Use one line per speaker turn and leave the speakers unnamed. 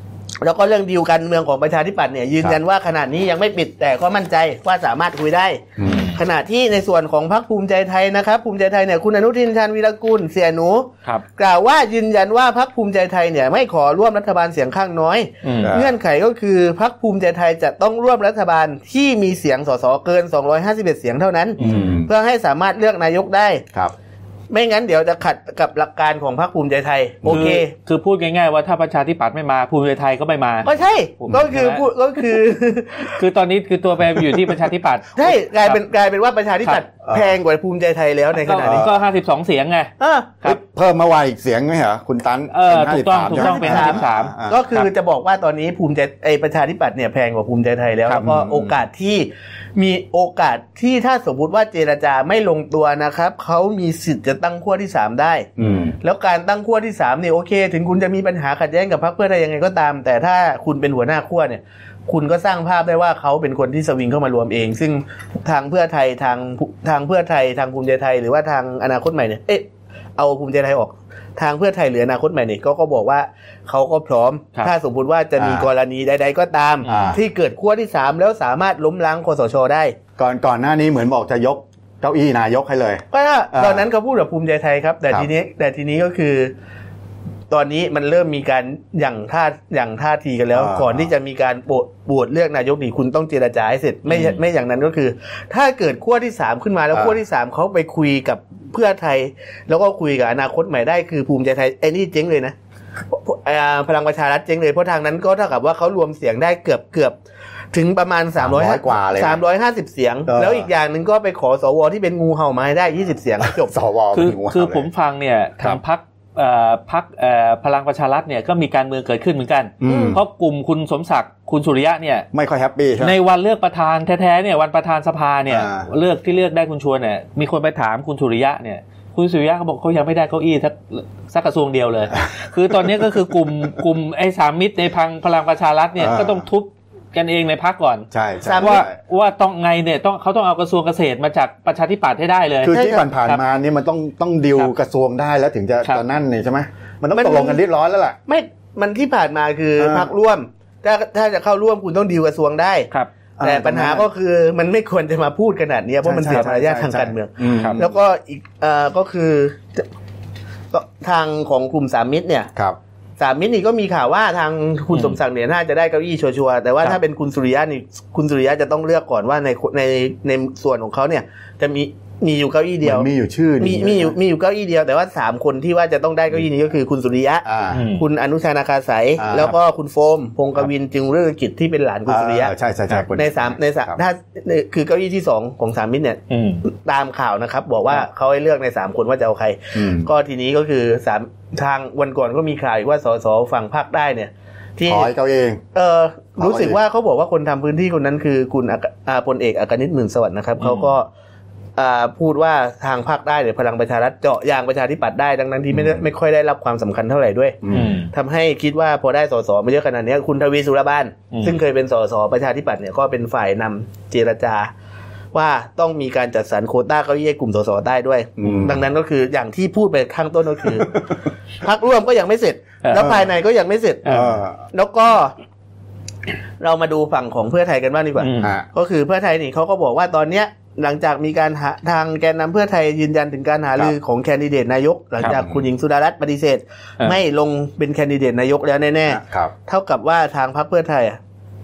แล้วก็เรื่องดีลการเมืองของประชาธิปัตย์เนี่ยยืนยันว่าขนาดนี้ยังไม่ปิดแต่ก็มั่นใจว่าสามารถคุยได้
อืม
ขณะที่ในส่วนของพรรคภูมิใจไทยนะครับ ภูมิใจไทยเนี่ยคุณอนุทินชาญวีรกุลเสียหนู
ครับ
กล่าวว่ายืนยันว่าพรรคภูมิใจไทยเนี่ยไม่ขอร่วมรัฐบาลเสียงข้างน้อย
อืม
ครับ
เงื่อนไขก็คือพรรคภูมิใจไทยจะต้องร่วมรัฐบาลที่มีเสียงสสเกิน 251 เสียงเท่านั้น
อืม
เพื่อให้สามารถเลือกนายกได้
ครับ
ไม่งั้นเดี๋ยวจะขัดกับหลักการของพรรคภูมิใจไทย โอเค
คือพูดง่ายๆว่าถ้าประชาธิปัตย์ไม่มาภูมิใจไทยก็ไม่มา
ก็ใช่
ผม
ก็คือ
เห็นแล้ว
พูดก็คือ
คือตอนนี้คือตัวแปรอยู่ที่ประชาธิปัตย์
ใช่กลายเป็นกลายเป็นว่าประชาธิปัตย์
ครับ
แพงกว่าภูมิใจไทยแล้วในข
ก็
ณะนี้
ก็ห้าสิบสองเสียงไง
อ่ะ
ครับ
เพิ่มมาไวอีกเสียงไหมเหรอคุณตัน
เออถูกต้องถูกต้องเป็น
ใช่ไหม
53
อ่า
ก็คือจะบอกว่าตอนนี้ภูมิใจไอประชาธิปัตย์เนี่ยแพงกว่าภูมิใจไทยแล้ว
ครั
แล้
บ
วก็
อืม
โอกาสที่มีโอกาสที่ถ้าสมมติว่าเจรจาไม่ลงตัวนะครับเขามีสิทธิ์จะตั้งขั้วที่สามได้
อืม
แล้วการตั้งขั้วที่3เนี่ยโอเค ถึงคุณจะมีปัญหาขัดแย้งกับพรรคเพื่อไทยยังไงก็ตาม แต่ถ้าคุณเป็นหัวหน้าขั้วเนี่ย คุณก็สร้างภาพได้ว่าเขาเป็นคนที่สวิงเข้ามารวมเอง ซึ่งทางเพื่อไทยทางทางเพื่อไทยทางภูมิใจไทย หรือว่าทางอนาคตใหม่เนี่ยเอ๊ะเอาภูมิใจไทยออก ทางเพื่อไทยหรืออนาคตใหม่เนี่ยก็ก็บอกว่าเขาก็พร้อม
ครับ
ถ้าสมมติว่าจะมี
อ่าก
รณีใด ๆ ก็ตาม
อ่า
ที่เกิดขั้วที่สามแล้วสามารถล้มล้างคสชได้
ก่อนก่อนหน้านี้เหมือนบอกจะยกเก้าอี้นายกให้เลย
ก็ถ้า
อ่า
ตอนนั้นเขาพูดกับภูมิใจไทยครับ แต่
ครับ
ทีนี้แต่ทีนี้ก็คือ ตอนนี้มันเริ่มมีการอย่างท่าอย่างท่าทีกันแล้ว ก่อนที่จะมีการโหวตโหวตเลือกนายกนี่คุณต้องเจรจาให้เสร็จไม่
อืม
ไม่อย่างนั้นก็คือ ถ้าเกิดขั้วที่สามขึ้นมาแล้วขั้วที่สามเขาไปคุยกับเพื่อไทย แล้วก็คุยกับอนาคตใหม่ได้คือภูมิใจไทยไอ้นี่เจ๊งเลยนะเอ่อพลังประชารัฐเจ๊งเลยเพราะทางนั้นก็เท่ากับว่าเขารวมเสียงได้เกือบเกือบถึงประมาณ3 0 0
300กว่าเลยนะ
350 เสียง แล้วอีกอย่างหนึ่งก็ไปขอสวที่เป็นงูเห่ามาให้ได้ 20 เสียง จบ
สว
คือ
เป็นงู
คือ
เห่าเลย
ผมฟังเนี่ยทางพักพักพลังประชารัฐเนี่ยก็มีการเมืองเกิดขึ้นเหมือนกัน
อืม
เพราะกลุ่มคุณสมศักดิ์คุณสุริยะเนี่ย
ไม่ค่อยแฮปปี้ใช่ไหม
ในวันเลือกประธานแท้ๆเนี่ยวันประธานสภาเนี่ย
อ่า
เลือกที่เลือกได้คุณชวนเนี่ยมีคนไปถามคุณสุริยะเนี่ยคุณสุริยะเขาบอกเขายังไม่ได้เก้าอี้สักสักกระทรวงเดียวเลย คือตอนนี้ก็คือกลุ่มกลุ่มไอ้สามมิตรในพังพลังประชารัฐเนี่ยก็ต้องทุบกันเองในพักก่อน
ใช่ใช่
สาม
ว่าว่าต้องไงเนี่ยต้องเขาต้องเอากระทรวงเกษตรมาจากประชาธิปัตย์ให้ได้เลย
คือที่ผ่านผ่าน
ครับ
มานี่มันต้องต้องดิว
ครับ
กระทรวงได้แล้วถึงจะ
ครับ
จะนั่นนี่ใช่ไหมมันต้อง
มัน
ตกลงกันเรียบร้อยแล้วล่ะ
ไม่ มันที่ผ่านมาคือ
เออ
พักร่วม ถ้าถ้าจะเข้าร่วมคุณต้องดีลกระทรวงได้
ครับ
แต่ปัญหาก็
ใช่
คือมันไม่ควรจะมาพูดขนาดเนี้ยเพราะมันเสียมารยาททางการเมือง
ใช่ใช่
ครับ
แล้
แล้ว วก็อีกเอ่อก็คือก็ทางของกลุ่มสามมิตรเนี่ย
ครับ
สามมิตรนี่ก็มีข่าวว่าทางคุณสมศักดิ์เนี่ยน่าจะได้เก้าอี้ชัวร์ๆแต่ว่า
ครับ
ถ้าเป็นคุณสุริยะนี่คุณสุริยะจะต้องเลือกก่อนว่าในในในส่วนของเขาเนี่ยจะมีมีอยู่เก้าอี้เดียว
มันมีอยู่ชื่อ
มี
นี่
มีอยู่มีอยู่เก้าอี้เดียวแต่ว่าสามคนที่ว่าจะต้องได้เก้าอี้นี้ก็คือคุณสุริยะ
อ่า
อืม
คุณอนุชานาคาสาย
อ่า
แล้วก็คุณโฟม พงศ์กวินจึงเรื่องกิจที่เป็นหลานคุณสุริยะ
เออใช่ใช่ใช่คุณ
ในสามในสาม
ครับ
ถ้าคือเก้าอี้ที่สองของสามมิตรเนี่ย
อืม
ตามข่าวนะครับ บอกว่าเขาให้เลือกในสามคนว่าจะเอาใคร
อืม
ก็ทีนี้ก็คือสามทางวันก่อนก็มีข่าวอีกว่าสสฝั่งภาคใต้เนี่ย ที่
ขอให้เขาเอง
เออ
ขอ
รู้สึกว่าเขาบอกว่าคนทำพื้นที่คนนั้นคือคุณอากอาพลเอกอากนิตหมื่นสวัสดิ์นะครับ
อืม
เขาก็อ่าพูดว่าทางภาคใต้เนี่ยพลังประชารัฐเจาะยางประชาธิปัตย์ได้ดังนั้นที่ไม่ได้
อืม
ไม่ค่อยได้รับความสำคัญเท่าไหร่ด้วย
อื
อื
ม
ม
ทำให้คิดว่าพอได้สสมาเยอะขนาดเนี้ยคุณทวีสุรบาน
อืม
ซึ่งเคยเป็นสสประชาธิปัตย์เนี่ยก็เป็นฝ่ายนำเจรจา ว่าต้องมีการจัดสรรโควต้าเก้าอี้ให้กลุ่มสสใต้ด้วย
อืม
ดังนั้นก็คืออย่างที่พูดไปข้างต้นก็คือ พักร่วมก็ยังไม่เสร็จ
เออ
แล้วภายในก็ยังไม่เสร็จ
เออ
แล้วก็ เรามาดูฝั่งของเพื่อไทยกันบ้างดีกว่า
อืม
ฮะ
ก็คือเพื่อไทยนี่เขาก็บอกว่าตอนเนี้ย หลังจากมีการหาทางแกนนำเพื่อไทยยืนยันถึงการหารือของแคนดิเดตนายก หลังจากคุณหญิงสุดารัตน์ปฏิเสธ
ออ
ไม่ลงเป็นแคนดิเดตนายกแล้วแน่
ครับ
ๆเท่ากับว่าทางพรรคเพื่อไทยอะ